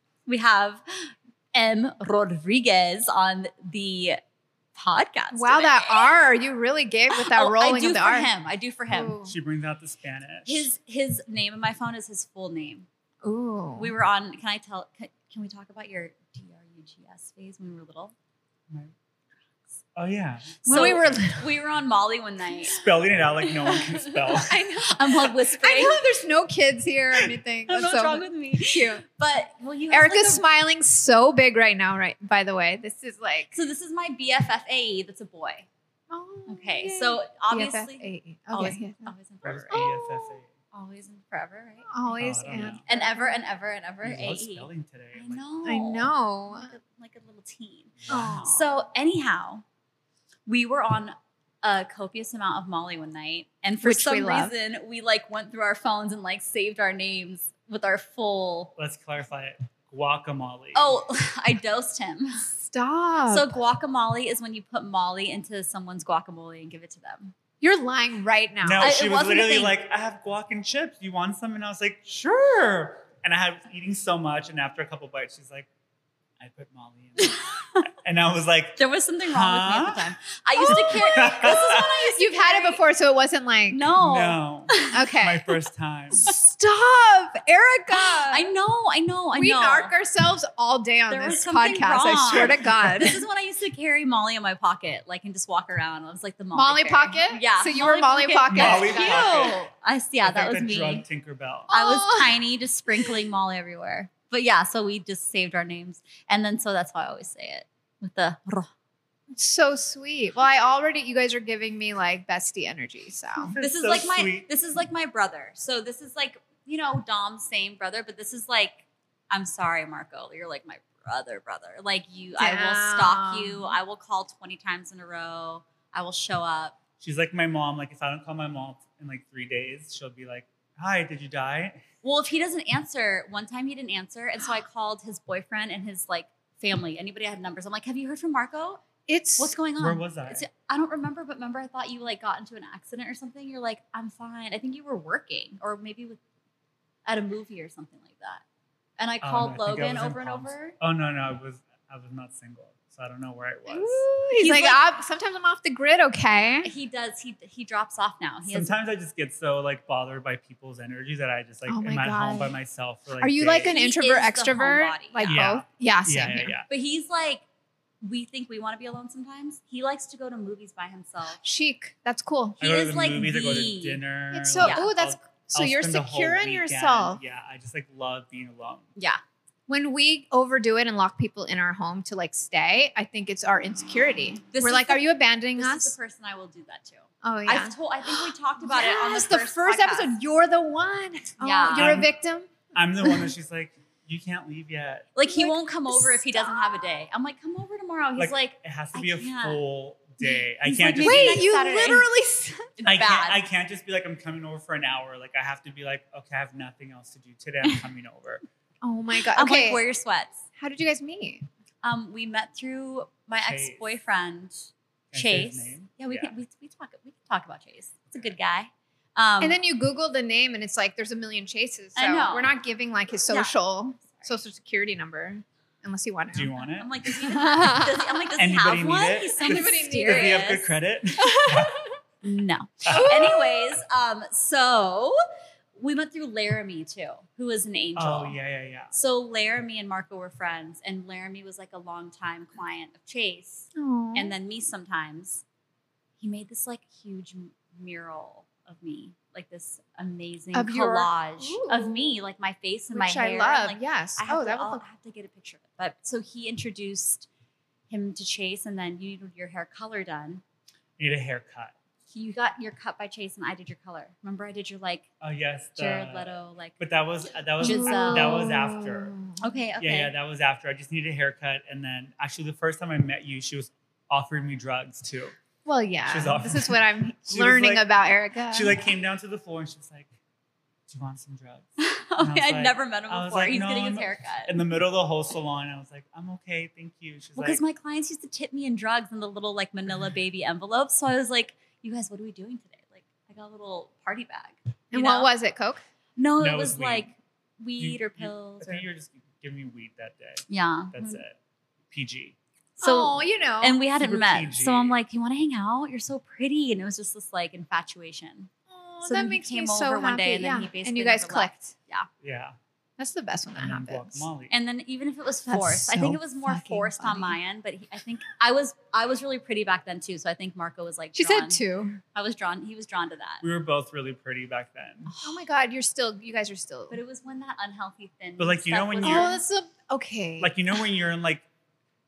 We have M. Rodriguez on the podcast. Wow, today. that R you really gave with that Oh, rolling I do of the for R. him. I do for him. Ooh. she brings out the Spanish. His his name in my phone is his full name. Ooh. We were on. Can I tell? Can, can we talk about your DRUGS phase when we were little? oh yeah, when we were little. we were on Molly one night. spelling it out like no one can spell. I know. I'm like whispering. I know there's no kids here or anything. I don't know That's what's so wrong with me. cute. But well, you have, like, Erica's a- smiling so big right now, right? By the way, this is like so this is my BFFAE. That's a boy. oh, Okay, yay. so obviously BFFAE. always, E. Okay. yeah. always and That forever. was Oh. AFFA. Always and forever, right? Always Oh, I don't and know. And ever and ever and ever. We love AE. spelling today. I like, know. I know. Like a, like a little teen. wow. Oh. So anyhow, we were on a copious amount of Molly one night, and for Which we some love. reason, we like went through our phones and like saved our names with our full. Let's clarify it. Guacamole. Oh, I dosed him. Stop. So So guacamole is when you put Molly into someone's guacamole and give it to them. you're lying right now. No, I- she it was wasn't a literally thing. like, I have guac and chips. You want some? And I was like, sure. And I had was eating so much. And after a couple bites, she's like, I put Molly in. and I was like, There was something wrong with me at the Huh? time. I used to carry. This is when I used to You've had it carry- before, so it wasn't like No. no. okay. My first time. Stop, Erica. I know. I know. I we know. narc ourselves all day on There was this something podcast. I swear to wrong. God. This is when I used to carry Molly in my pocket, like and just walk around. I was like the Molly, Molly fairy. Pocket? Yeah. So you were Molly Pocket. Molly Ew. Pocket. I s- yeah, I that think was the me. drug Tinkerbell. I was Oh. tiny, just sprinkling Molly everywhere. But yeah, so we just saved our names, and then so that's why I always say it with the. So sweet. Well, I already you guys are giving me like bestie energy. So That's Oh, This is so like my sweet. this is like my brother. So this is like you know Dom's same brother, but this is like I'm sorry, Marco, you're like my brother, brother. Like you, I will stalk you. Damn. I will call twenty times in a row. I will show up. She's like my mom. Like, if I don't call my mom in like three days, she'll be like, Hi, did you die? Well, if he doesn't answer, one time he didn't answer, and so I called his boyfriend and his like family. Anybody had numbers? I'm like, have you heard from Marco? it's What's going on? Where was I? It's- I don't remember, but remember, I thought you like got into an accident or something. You're like, I'm fine. I think you were working, or maybe with at a movie or something like that. And I Oh, no, called I think I Logan was in over and Palms. over. Oh, no, no. I was, I was not single. So I don't know where it was. Ooh, he's, He's like, like- "I'm- sometimes I'm off the grid. Okay. He does. He he drops off now. He has, Sometimes I just get so like bothered by people's energy that I just like Oh am my at home by God. myself. For, like Are you like days. an He introvert, is the extrovert? homebody, Like yeah. both? Yeah. Same Yeah, yeah, here. yeah. but he's like, we think we want to be alone sometimes. He likes to go to movies by himself. Chic. That's cool. I He go to is the like movies. I go the- to dinner. It's so. Yeah. Oh, that's. I'll- so I'll you're spend the whole secure in weekend. yourself. Yeah, I just like love being alone. Yeah. When we overdo it and lock people in our home to like stay, I think it's our insecurity. This We're is like, the- "Are you abandoning This is us?" the person I will do that to. oh i I told. I think we talked about it on the Yes, first, podcast. episode. You're the one. Oh, Yeah. Um, you're a I'm- victim. I'm the one that she's like, you can't leave yet. Like he Like, won't come over if he doesn't have a day. I'm like, come over tomorrow. He's like, Like, It has to I be a can't. full day. I He's can't like, just. maybe be- Wait, next you Saturday. literally said it's I bad. can't. I can't just be like I'm coming over for an hour. Like I have to be like, okay, I have nothing else to do today. I'm coming over. Oh my god. I'm Okay. like, wear your sweats. How did you guys meet? Um, we met through my Chase. ex-boyfriend Can I say his Chase. name? Yeah, we Yeah. Can, we we talk we can talk about Chase. He's a good guy. Um, and then you Google the name and it's like there's a million chases. So I know. we're not giving like his Yeah. social Sorry. social security number unless you want to. Do you want it? I'm like, does he have, does he, I'm like, does he Anybody have need one? it? He's so Does- does he mysterious. have Does he have good credit? No. Anyways, um, so we went through Laramie too, who was an angel. oh yeah, yeah, yeah. So Laramie and Marco were friends, and Laramie was like a longtime client of Chase, and then me sometimes. He made this like huge m- mural of me, like this amazing Of your- collage of Ooh. me, like my face and which my hair. I love. Like, yes. I have Oh, to, that would I'll look have to get a picture of it. But so he introduced him to Chase, and then you needed your hair color done. Need a haircut. You got your cut by Chase, and I did your color. Remember, I did your like Oh yes, the- Jared Leto, like But that was that was Giselle. that was after. okay, okay. Yeah, yeah, that was after. I just needed a haircut, and then actually the first time I met you, she was offering me drugs too. Well, yeah. She's off. This is what I'm She was learning like- about Erica. She like came down to the floor and she's like, "Do you want some drugs?" I was had like- never met him I was before. like, He's no, getting his I'm- haircut. In the middle of the whole salon, I was like, "I'm okay, thank you." She's Well, like, because my clients used to tip me in drugs in the little like Manila baby envelopes. So I was like, "You guys, what are we doing today?" Like, I got a little party bag. you and know? what was it, Coke? No, No, it it was was weed. like You- weed or you- pills. I Or, think you were just giving me weed that day. yeah. That's it. PG. So oh, you know. and we hadn't Super met, PG. so I'm like, "You want to hang out? You're so pretty," and it was just this like infatuation. oh, so then that he makes me came over so happy. one day and then yeah. he and basically you guys never clicked. left. Yeah. That's the best when that And then happens. guacamole. And then even if it was That's forced, I think it so was more fucking forced on funny. my end. But he, I think I was I was really pretty back then too. So I think Marco was like, She drawn. said two. I was drawn. He was drawn to that. we were both really pretty back then. Oh my god, you're still. You guys are still. But it was when that unhealthy thin. But, like, you know stuff when was oh, you're- on. that's a okay. Like you know when you're in like